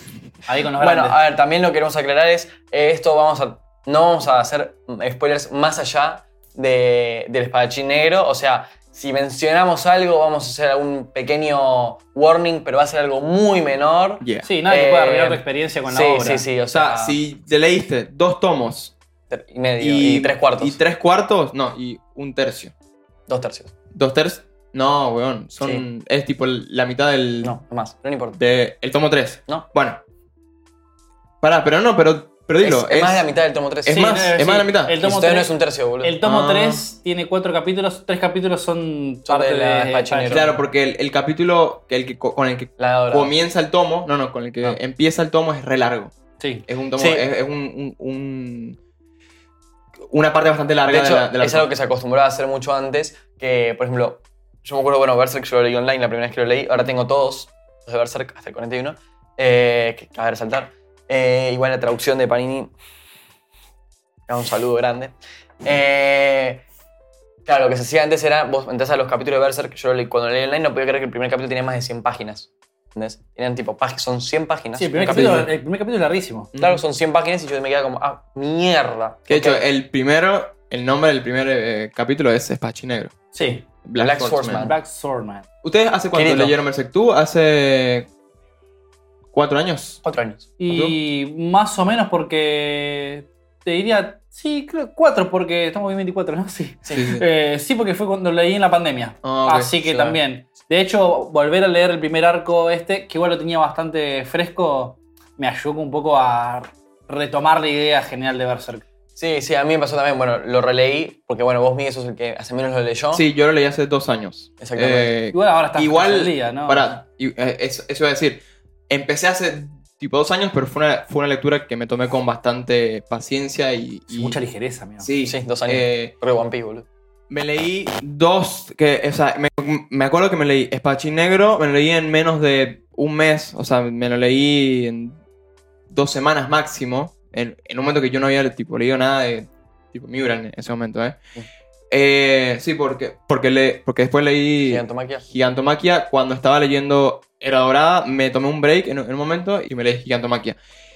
Ahí con los Bueno, grandes. a ver, también lo que queremos aclarar es, eh, esto vamos a, no vamos a hacer spoilers más allá de- del espadachín negro, o sea, si mencionamos algo vamos a hacer algún pequeño warning, pero va a ser algo muy menor. Yeah. sí, nada que pueda arruinar eh, tu experiencia con sí, la obra. sí, sí, o O sea, sea, si te leíste dos tomos tre- y medio, y, tres cuartos, Y tres cuartos, no, y un tercio. dos tercios, Dos tercios. No, weón. Son, Sí. Es tipo la mitad del, no, más, no importa. de- el tomo 3. No. Bueno. Pará, pero no, pero Pero dilo, es, es más de la mitad del tomo 3. es más, es más de la mitad. El El tomo tomo 3, todavía no es un tercio, boludo. El tomo Ah. 3 tiene cuatro capítulos, tres capítulos son, parte de la de Spachinero. Claro, porque el, el capítulo que el que, co- con el que la de ahora. comienza el tomo, no, no, con el que No. empieza el tomo es re largo. Sí. Es un tomo, Sí. es, es un, un- un- una parte bastante larga De hecho, la, la- es algo que se acostumbraba a hacer mucho antes, que, por ejemplo, yo me acuerdo, bueno, Berserk yo lo leí online la primera vez que lo leí, ahora tengo todos, los de Berserk hasta el 41, eh, que cabe resaltar. Eh, igual la traducción de Panini, da un saludo grande. Eh, claro, lo que se hacía antes era, vos entras a los capítulos de Berserk, yo lo leí- cuando lo leí online no podía creer que el primer capítulo tenía más de 100 páginas, ¿entendés? Tenían tipo, pag- son 100 páginas. Sí, el primer, un capítulo, el primer capítulo es larguísimo. Claro, son 100 páginas y yo me quedaba como, ah, mierda. Que de hecho, Ok. el primero, el nombre del primer eh, capítulo es Spachinegro. Sí. Black, Black Swordsman. Swordsman. Black Swordman. ¿Ustedes hace cuánto Querido. leyeron Berserk? ¿Tú hace cuatro años? Cuatro años. Y más o menos porque te diría, sí, creo cuatro, porque estamos en 24, ¿no? Sí. Sí, sí. Eh, sí, porque fue cuando leí en la pandemia. Ah, ok, Así que claro. también. De hecho, volver a leer el primer arco este, que igual lo tenía bastante fresco, me ayudó un poco a retomar la idea genial de Berserk. Sí, sí, a mí me pasó también. Bueno, lo releí, porque bueno, vos, Miguel, sos el que hace menos lo leyó. Sí, yo lo leí hace dos años. Exactamente. Eh, Igual ahora está igual, al día, ¿no? pará, y- eh, eso, eso iba a decir. Empecé hace tipo dos años, pero fue una, fue una lectura que me tomé con bastante paciencia y. y- Mucha ligereza, amigo. Sí, Sí, dos años. eh, Re One Piece, boludo. me leí dos, que, o sea, me, me acuerdo que me leí Espachín Negro, me lo leí en menos de un mes, o sea, me lo leí en dos semanas máximo, en, en un momento que yo no había tipo, leído nada de tipo Miura en ese momento, ¿eh? Sí. Eh, sí, porque, porque, le, porque después leí Gigantomaquia. Gigantomaquia, cuando estaba leyendo Era Dorada, me tomé un break en, en un momento y me leí Gigantomaquia.